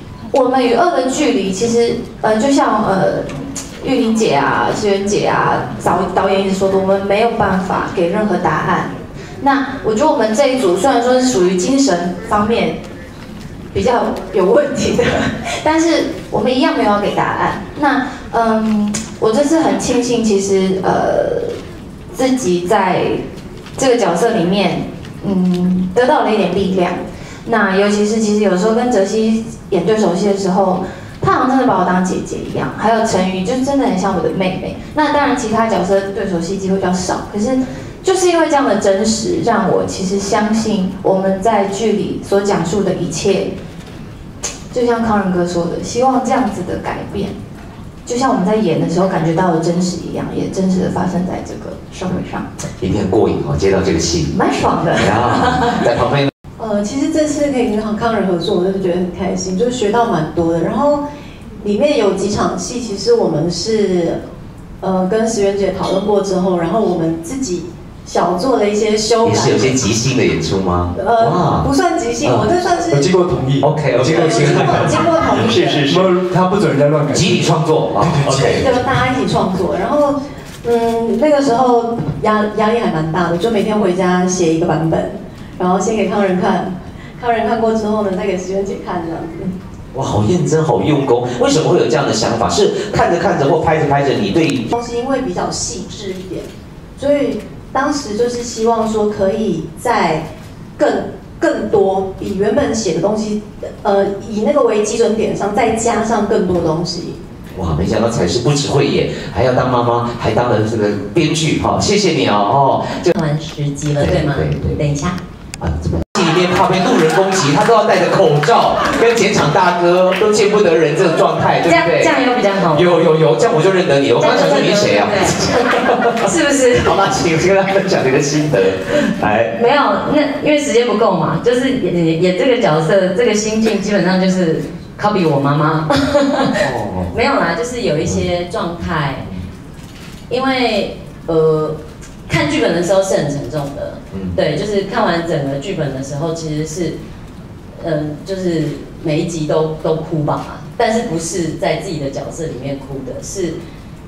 我们与恶的距离其实呃，就像呃。玉玲姐啊，诗媛姐啊，导导演一直说的，我们没有办法给任何答案。那我觉得我们这一组虽然说是属于精神方面比较有问题的，但是我们一样没有给答案。那嗯，我这次很庆幸，其实呃自己在这个角色里面，嗯，得到了一点力量。那尤其是其实有时候跟泽熙演对手戏的时候。他好像真的把我当姐姐一样，还有陈宇，就真的很像我的妹妹。那当然，其他角色对手戏机会比较少，可是就是因为这样的真实，让我其实相信我们在剧里所讲述的一切，就像康仁哥说的，希望这样子的改变，就像我们在演的时候感觉到的真实一样，也真实的发生在这个社会上。一定很过瘾哦，接到这个戏，蛮爽的。然 后在旁边。呃，其实这次可以跟康康人合作，我真的觉得很开心，就是学到蛮多的。然后里面有几场戏，其实我们是呃跟石原姐讨论过之后，然后我们自己小做了一些修改。也是有些即兴的演出吗？呃，不算即兴，我这算是经过同意。OK，经过经过经过同意。是是是，他不准人家乱改。集体创作啊，OK，对，大家一起创作。然后嗯，那个时候压压力还蛮大的，就每天回家写一个版本。然后先给康仁看，康仁看过之后呢，再给石原姐看这样子。哇，好认真，好用功。为什么会有这样的想法？是看着看着或拍着拍着，你对东西因为比较细致一点，所以当时就是希望说可以在更更多比原本写的东西，呃，以那个为基准点上再加上更多东西。哇，没想到才是不只会演，还要当妈妈，还当了这个编剧。哈，谢谢你哦。哦，就完十集了，对吗？对对。等一下。啊，怎么？戏里面怕被路人攻击，他都要戴着口罩，跟前场大哥都见不得人这种状态，对不对？这样有比较好。有有有，这样我就认得你。我刚想说你谁啊？是不是？好吧，请跟大家分享你的心得。来，没有，那因为时间不够嘛，就是演演这个角色，这个心境基本上就是 copy 我妈妈。没有啦，就是有一些状态，因为呃。看剧本的时候是很沉重的，嗯，对，就是看完整个剧本的时候，其实是，嗯，就是每一集都都哭吧，但是不是在自己的角色里面哭的，是